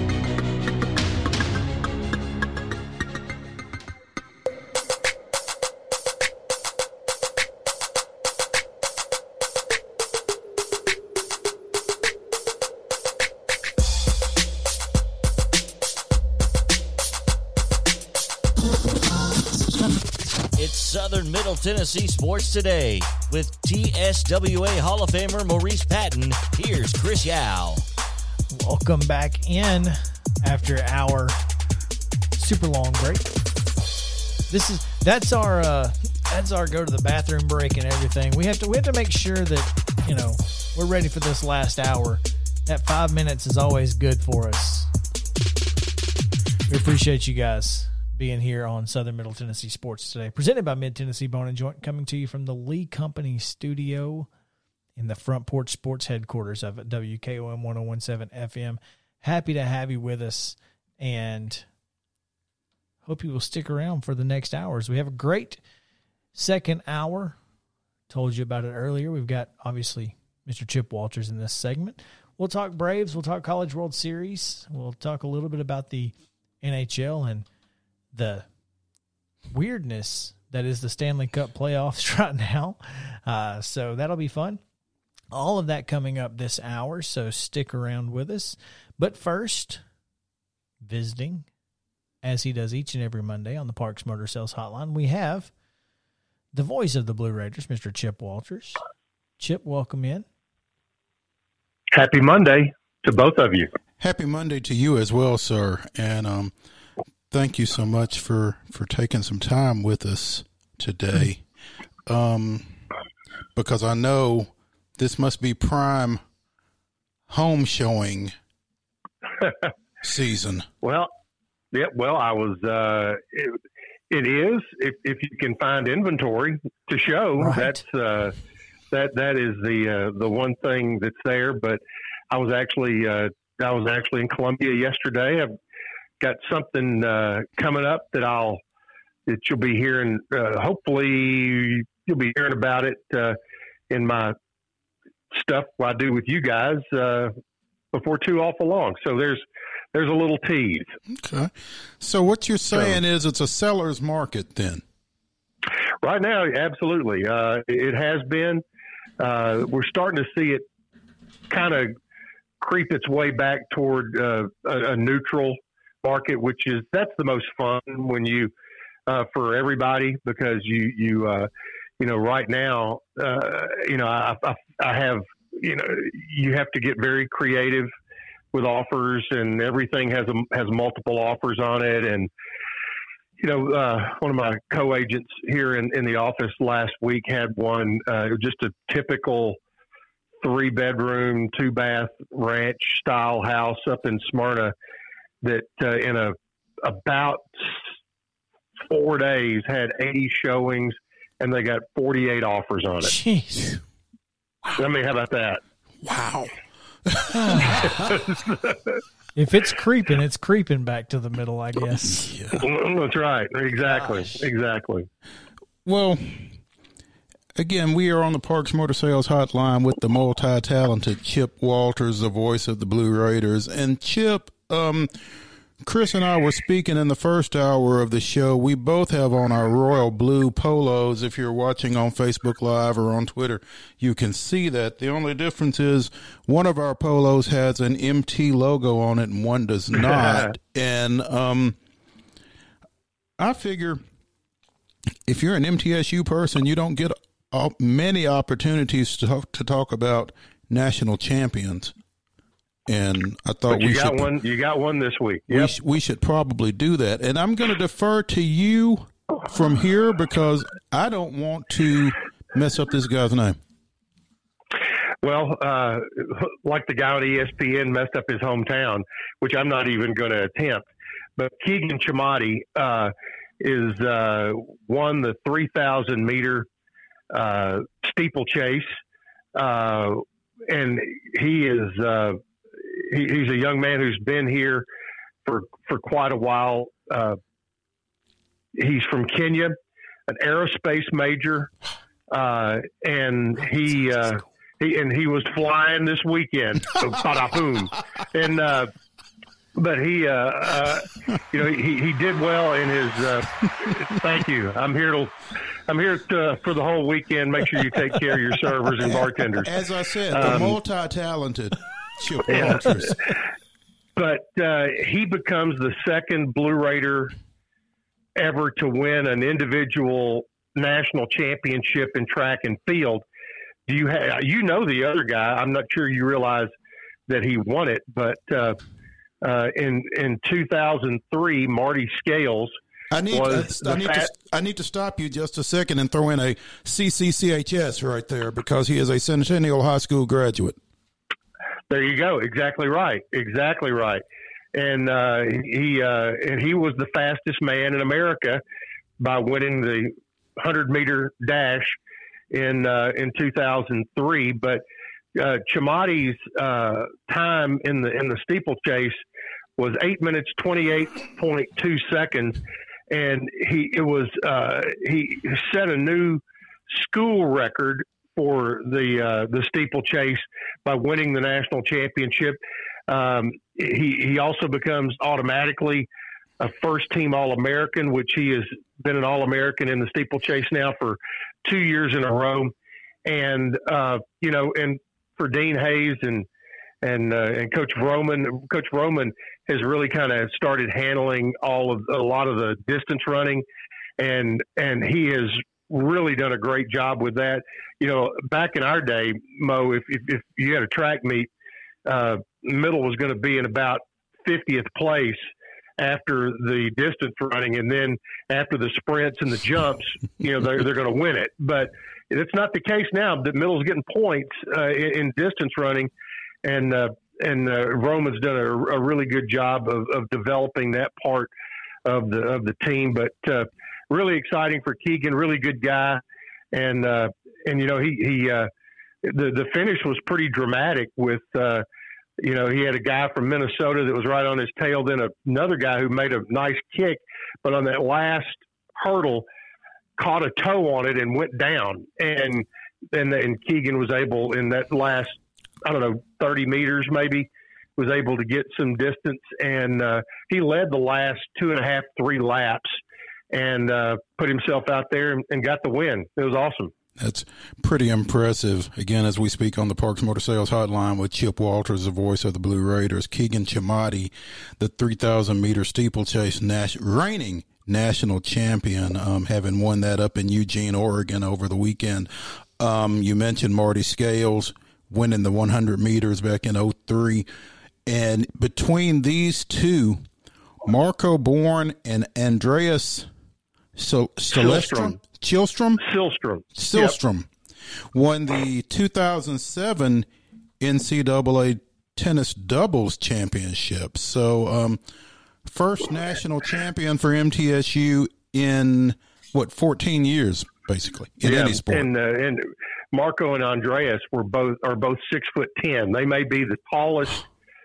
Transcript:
Tennessee Sports Today with TSWA Hall of Famer Maurice Patton. Here's Chris Yao. Welcome back in after our super long break. This is that's our uh that's our go to the bathroom break and everything. We have to we have to make sure that you know we're ready for this last hour. That five minutes is always good for us. We appreciate you guys being here on Southern Middle Tennessee Sports today. Presented by Mid Tennessee Bone and Joint, coming to you from the Lee Company studio in the Front Porch Sports headquarters of WKOM 1017 FM. Happy to have you with us and hope you will stick around for the next hours. We have a great second hour. Told you about it earlier. We've got obviously Mr. Chip Walters in this segment. We'll talk Braves, we'll talk College World Series, we'll talk a little bit about the NHL and the weirdness that is the Stanley Cup playoffs right now. Uh, so that'll be fun. All of that coming up this hour, so stick around with us. But first, visiting, as he does each and every Monday on the Parks Motor Sales Hotline, we have the voice of the Blue Raiders, Mr. Chip Walters. Chip, welcome in. Happy Monday to both of you. Happy Monday to you as well, sir. And um, thank you so much for, for taking some time with us today. Um, because I know this must be prime home showing season. Well, yeah, well, I was, uh, it, it is, if, if you can find inventory to show, Right. that's, uh, that, that is the, uh, the one thing that's there. But I was actually, uh, I was actually in Columbia yesterday. I've got something, uh, coming up that I'll, that you'll be hearing, uh, hopefully you'll be hearing about it, uh, in my stuff I do with you guys, uh, before too awful long. So there's, there's a little tease. Okay. So what you're saying is it's a seller's market then? Right now, absolutely. Uh, it has been. Uh, we're starting to see it kind of creep its way back toward uh, a, a neutral market, which is that's the most fun when you uh, for everybody because you you uh, you know right now uh, you know I, I, I have you know you have to get very creative with offers and everything has a, has multiple offers on it. And you know, uh, one of my co-agents here in, in the office last week had one, uh, just a typical three bedroom, two bath ranch style house up in Smyrna that, uh, in a, about four days had 80 showings and they got 48 offers on it. Jeez. I mean, how about that? Wow. If it's creeping, it's creeping back to the middle, I guess. Yeah. That's right. Exactly. Gosh. Exactly. Well, again, we are on the Parks Motor Sales Hotline with the multi-talented Chip Walters, the voice of the Blue Raiders. And Chip, um, Chris and I were speaking in the first hour of the show. We both have on our royal blue polos. If you're watching on Facebook Live or on Twitter, you can see that. The only difference is one of our polos has an MT logo on it and one does not. and um, I figure if you're an MTSU person, you don't get many opportunities to talk, to talk about national champions. And I thought But you we got should one. You got one this week. we, Yep. sh- we should probably do that. And I'm going to defer to you from here because I don't want to mess up this guy's name. Well, uh, like the guy on ESPN messed up his hometown, which I'm not even going to attempt. But Kigen Chemadi uh, is uh, won the 3,000 meter uh, steeplechase, uh, and he is uh, he, he's a young man who's been here for for quite a while. Uh, he's from Kenya, an aerospace major, uh, and he uh, he and he was flying this weekend. So, boom, and uh, but he, uh, uh, you know, he, he did well in his. Uh, thank you. I'm here to. I'm here to, for the whole weekend. Make sure you take care of your servers and bartenders. As I said, the um, multi-talented Walters. But uh, he becomes the second Blue Raider ever to win an individual national championship in track and field. Do you? You know the other guy. I'm not sure you realize that he won it, but uh, uh, in in 2003, Marty Scales. I need, uh, I, need fat- to, I need to stop you just a second and throw in a CCCHS right there because he is a Centennial High School graduate. There you go. Exactly right. Exactly right. And uh, he uh, and he was the fastest man in America by winning the 100 meter dash in uh, in 2003. But uh, Chemadi's uh, time in the in the steeplechase was eight minutes 28.2 seconds, and he it was uh, he set a new school record for the uh, the steeplechase by winning the national championship. Um, he he also becomes automatically a first team All American, which he has been an All American in the steeplechase now for two years in a row. And uh, you know, and for Dean Hayes and and uh, and Coach Roman, Coach Roman has really kind of started handling all of a lot of the distance running, and and he has really done a great job with that. You know, back in our day, Mo, if if, if you had a track meet, uh, middle was going to be in about 50th place after the distance running, and then after the sprints and the jumps, you know, they're they're going to win it. But it's not the case now. The middle's getting points uh, in, in, distance running, and uh, and uh, Roman's done a, a, really good job of, of developing that part of the of the team. But uh, really exciting for Kigen. Really good guy, and uh, and you know he he uh, the the finish was pretty dramatic with. Uh, you know, he had a guy from Minnesota that was right on his tail, then another guy who made a nice kick, but on that last hurdle, caught a toe on it and went down. And and and Kigen was able in that last, I don't know, thirty meters maybe, was able to get some distance, and uh, he led the last two and a half, three laps and uh, put himself out there and, and got the win. It was awesome. That's pretty impressive. Again, as we speak on the Parks Motor Sales Hotline with Chip Walters, the voice of the Blue Raiders, Kigen Chemadi, the 3,000 meter steeplechase nas- reigning national champion, um, having won that up in Eugene, Oregon over the weekend. Um, you mentioned Marty Scales winning the 100 meters back in 03. And between these two, Marco Born and Andreas so Chilstrom, Silstrom, Silstrom yep. won the 2007 NCAA tennis doubles championship. So, um, first national champion for MTSU in what 14 years, basically in yeah, any sport. And, uh, and Marco and Andreas were both are both six foot ten. They may be the tallest